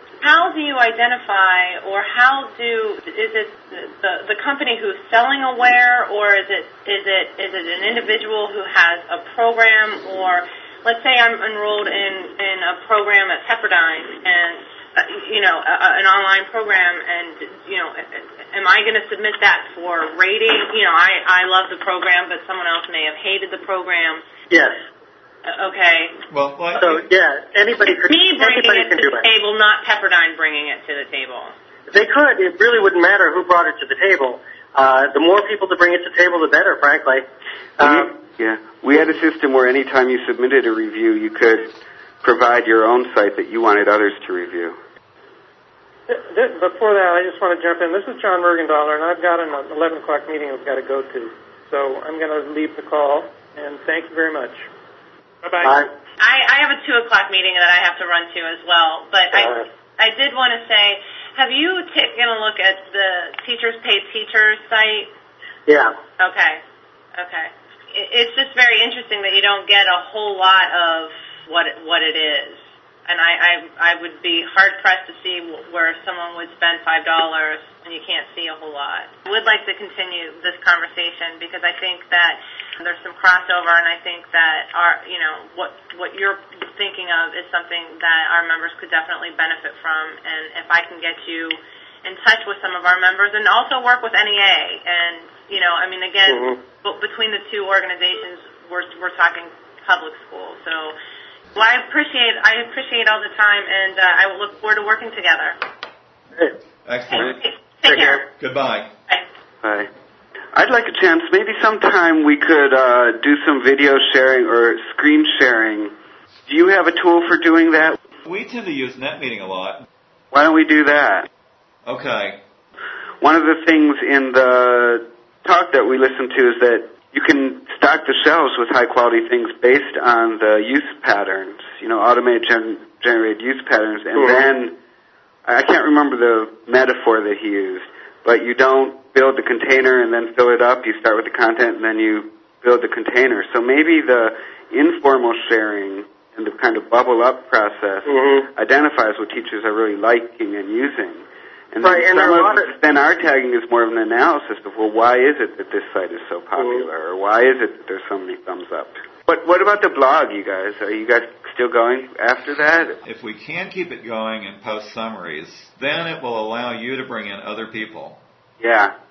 how do you identify or how do is it the the company who's selling aware or is it is it is it an individual who has a program or let's say I'm enrolled in in a program at Pepperdine and uh, you know a, an online program and you know am I going to submit that for rating you know I I love the program but someone else may have hated the program Yes. Uh, okay Well, like, So yeah, anybody could me bringing anybody it to the it. table not Pepperdine bringing it to the table They could. It really wouldn't matter who brought it to the table. Uh, the more people to bring it to table, the better, frankly. Um, yeah, we had a system where anytime you submitted a review, you could provide your own site that you wanted others to review. Th- th- Before that, I just want to jump in. This is John Mergendoller, and I've got an 11 o'clock meeting I've got to go to. So I'm going to leave the call, and thank you very much. Bye-bye. I, I, I have a two o'clock meeting that I have to run to as well, but Uh, I I did want to say, have you taken a look at the Teachers Pay Teachers site? yeah. Okay, okay. It, it's just very interesting that you don't get a whole lot of what it, what it is, and I, I I would be hard pressed to see where someone would spend five dollars and you can't see a whole lot. I would like to continue this conversation because I think that there's some crossover, and I think that our you know what what you're thinking of is something that our members could definitely benefit from, and if I can get you in touch with some of our members and also work with NEA. And, you know, I mean, again, Mhm. b- between the two organizations, we're, we're talking public school. So, well, I appreciate, I appreciate all the time and uh, I will look forward to working together. Hey, excellent. Take, Take take care. Goodbye. Bye. Hi. I'd like a chance. Maybe sometime we could uh, do some video sharing or screen sharing. Do you have a tool for doing that? We tend to use NetMeeting a lot. Why don't we do that? Okay. One of the things in the talk that we listened to is that you can stock the shelves with high quality things based on the use patterns, you know, automated gen- generated use patterns, and Mhm. then I can't remember the metaphor that he used, but you don't build the container and then fill it up. You start with the content and then you build the container. So maybe the informal sharing and the kind of bubble up process Mhm. identifies what teachers are really liking and using. And then Right, and some there a of- lot of- then our tagging is more of an analysis of well, why is it that this site is so popular, or why is it that there's so many thumbs up? What What about the blog, you guys? Are you guys still going after that? If we can keep it going and post summaries, then it will allow you to bring in other people. Yeah.